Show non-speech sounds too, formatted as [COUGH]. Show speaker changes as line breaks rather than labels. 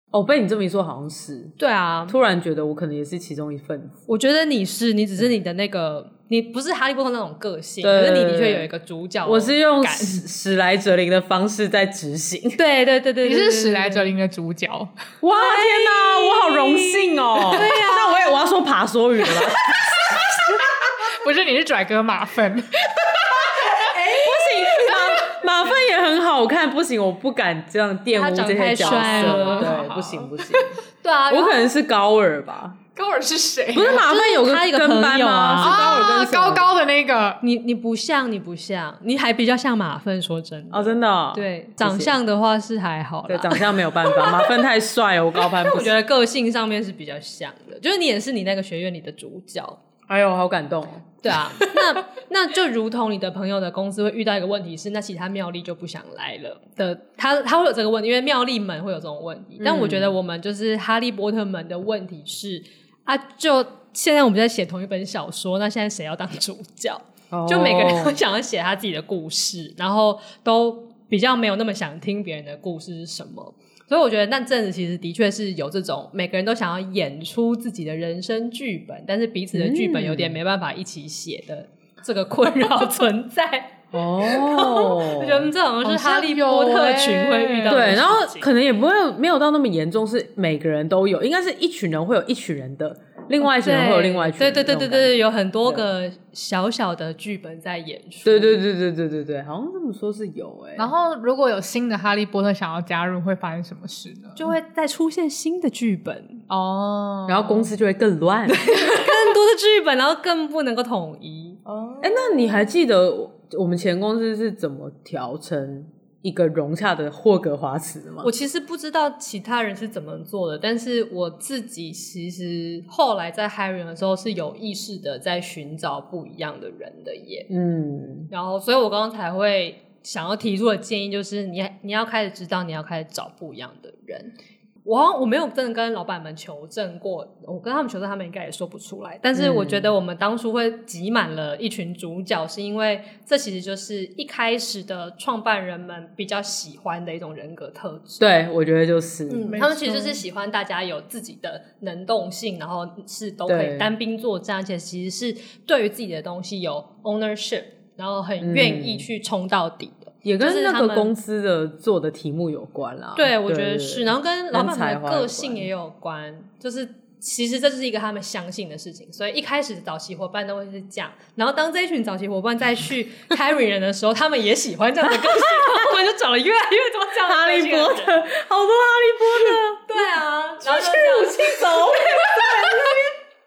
哦，被你这么一说，好像是。
对啊，
突然觉得我可能也是其中一份子，
我觉得你是你只是你的那个，你不是哈利波特那种个性，
对
可是你的确有一个主角感。
我是用史史莱哲林的方式在执行。
对对对对，
你
对
是
对
史
对
莱哲林的主角， [LAUGHS]
哇，天哪，我好荣幸哦！对呀、那我也我要说爬梭语了吧，
不是你是拽哥马粪，
不行，马马粪也很好看，不行，我不敢这样玷
他
污
长
这些
太
角
帅
色，
了
对，不行不行，
对啊，
我
然后
可能是 [LAUGHS] 高尔吧，
高尔是谁？
不是马粪有
他一个
跟班
朋友
吗？
啊
是高尔
啊
跟，谁
高高的那个，
你你不像你不像，你还比较像马粪，说真的。
哦，真的哦、
对，长相的话是还好
对
啦，
长相没有办法，马粪太帅了，我高攀
但
不
我觉
行。
得个性上面是比较像的，就是你也是你那个学院里的主角。
哎呦，好感动、哦。
对啊，那 [LAUGHS] 那就如同你的朋友的公司会遇到一个问题是，那其他妙丽就不想来了的，他他会有这个问题，因为妙丽们会有这种问题。但我觉得我们就是哈利波特们的问题是啊，就现在我们在写同一本小说，那现在谁要当主角？就每个人都想要写他自己的故事，然后都比较没有那么想听别人的故事是什么。所以我觉得那阵子其实的确是有这种每个人都想要演出自己的人生剧本，但是彼此的剧本有点没办法一起写的这个困扰存在。
哦
我觉得嗯这好像是哈利波特群会遇到的
对，然后
事情
可能也不会没有到那么严重，是每个人都有，应该是一群人会有一群人的，另外一群人会有另外一群
对
人的
对对
那种感
对
觉。
对，有很多个小小的剧本在演出。
对对对对对对对，好像这么说是有哎、
然后如果有新的哈利波特想要加入，会发生什么事呢？
就会再出现新的剧本，
哦，
然后公司就会更乱。
更多的剧本，然后更不能够统一。
哎、那你还记得我们前公司是怎么调成一个融洽的霍格华兹吗
我？其实不知道其他人是怎么做的，但是我自己其实后来在 hiring 的时候是有意识的在寻找不一样的人的耶。
嗯，
然后，所以我刚刚才会想要提出的建议就是你，你要开始知道你要开始找不一样的人。我好像我没有真的跟老板们求证过，我跟他们求证，他们应该也说不出来。但是
嗯
我觉得我们当初会挤满了一群主角，是因为这其实就是一开始的创办人们比较喜欢的一种人格特质。
对，我觉得就是，
嗯，
没
他们其实就
错
是喜欢大家有自己的能动性，然后是都可
对
以单兵作战，而且其实是对于自己的东西有 ownership，然后很愿意
嗯
去冲到底的。
也跟
就是
那
他
个
们
公司的做的题目有关啦。
对，我觉得是，然后跟老板
跟才
们
华
的
有
个
关
性也有关，就是。其实这就是一个他们相信的事情，所以一开始早期伙伴都会是这样。然后当这一群早期伙伴再去 carry 人的时候，他们也喜欢这样的个性，然后我们就找了越来越多这样的
哈
个
利
性的
波
人
特，好多哈利波特。
[LAUGHS] 对啊，然后就这样
武器走。